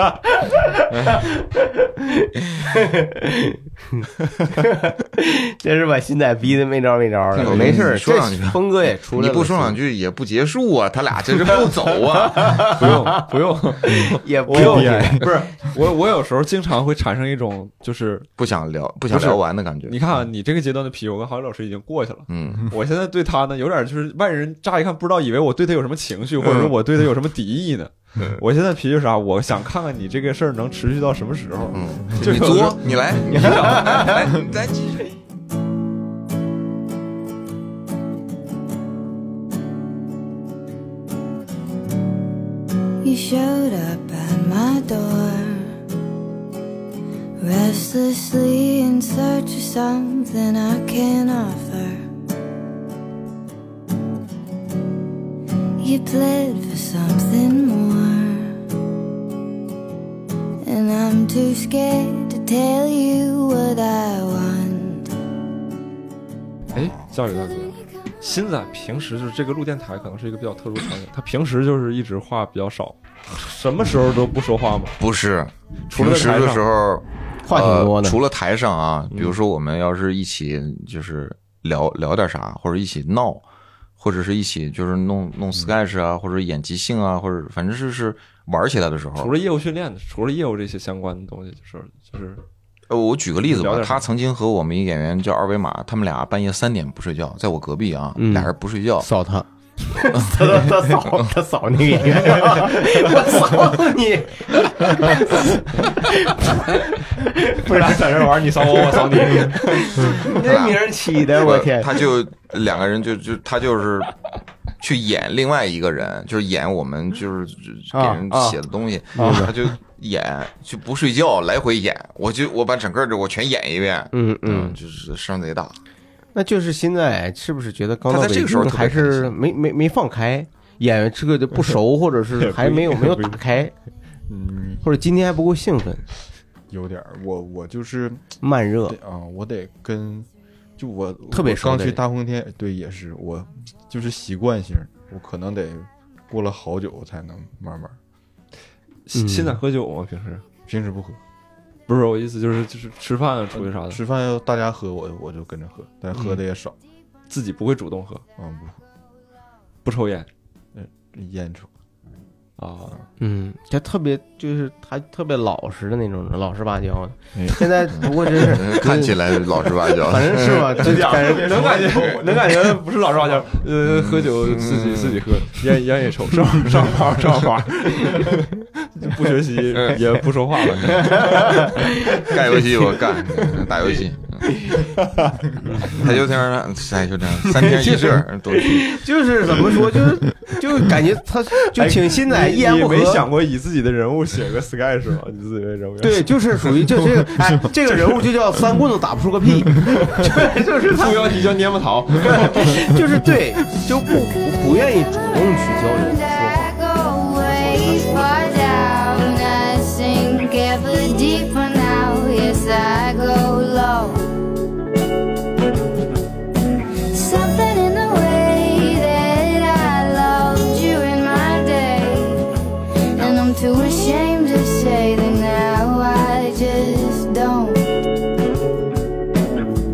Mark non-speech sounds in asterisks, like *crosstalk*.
这是把新仔逼的没招没招的。对没事儿，你说这两句峰哥也出来你了，不说两句也不结束啊，他俩这是不走啊，不用不用。也不用 KPI 不是我我有时候经常会产生一种就是，不想聊不想聊完的感觉你。看啊你这个阶段的脾气，我跟郝宇老师已经过去了。嗯，我嗯现在对他呢，有点就是外人乍一看不知道，以为我对他有什么情绪，或者说我对他有什么敌意呢。我现在脾气是啥？我想看看你这个事儿能持续到什么时候。嗯，这你个作，你来，你来，来，咱继续。 You showed up at my door, restlessly in search of something I can offer. You played for something more, and I'm too scared to tell you what I want. 哎，教育大哥，新仔平时就是这个录电台，可能是一个比较特殊场景，他平时就是一直话比较少，什么时候都不说话吗？不是，除平了时台的上时候话挺多的呃。除了台上啊，比如说我们要是一起就是聊聊点啥，或者一起闹，或者是一起就是弄弄 sketch 啊，或者演即兴啊，或者反正是是玩起来的时除候。了业务训练，除了业务这些相关的东西，就是就是呃，我举个例子聊吧，点啥他曾经和我们一个演员叫二维码，他们俩半夜三点不睡觉，在我隔壁啊，嗯俩人不睡觉，扫他，他他扫他扫那个 *laughs* 演员，我扫你， *laughs* 为啥在这玩？你扫我，我扫你。 *laughs* 你这名儿起的，哎我天！他就两个人就就他就是去演另外一个人，就是演我们就是就给啊人啊写的东西，他就演就不睡觉，来回演，我就我把整个这我全演一遍，嗯嗯，就是声贼大，那就是现在是不是觉得刚到他在这北个时候京特别还开是心没没没放开？演员这个就不熟，*laughs* 或者是还没有没有打开，嗯，或者今天还不够兴奋，有点儿，我我就是慢热得。啊、我得跟，就我特别我熟刚的去人大风天，对，也是我就是习惯性，我可能得过了好久才能慢慢。新新仔喝酒吗？平时平时不喝，不是我意思，就是就是吃饭啊，出去啥的，吃饭要大家喝，我我就跟着喝，但喝的也少，自己不会主动喝，嗯，不喝不抽烟烟抽。啊。嗯，他特别就是他特别老实的那种人，老实巴交的哎。现在不过真 *laughs* 是看起来老实巴交，反正是吧，就感觉能感觉能感觉不是老实巴交，呃，喝酒自己自己喝，烟烟也抽，上上班上 *laughs* 班，不学习也不说话了。 *laughs* 干游戏我干，打 *laughs* 游戏，他就这样，哎，就这样，三天一试都去， *laughs* 就是怎么说，就是就感觉他就挺新的，一言不合。哎你没想过以自己的人物写个 sky 是吗？你自己的人物对，就是属于就 *laughs* 这个，哎，这个人物就叫三棍子打不出个屁，就就是他副，标题叫捏木桃， *laughs* 就是对，就不不不愿意主动去交流说话。 I go low. Something in the way that I loved you in my day, and I'm too ashamed to say that now I just don't.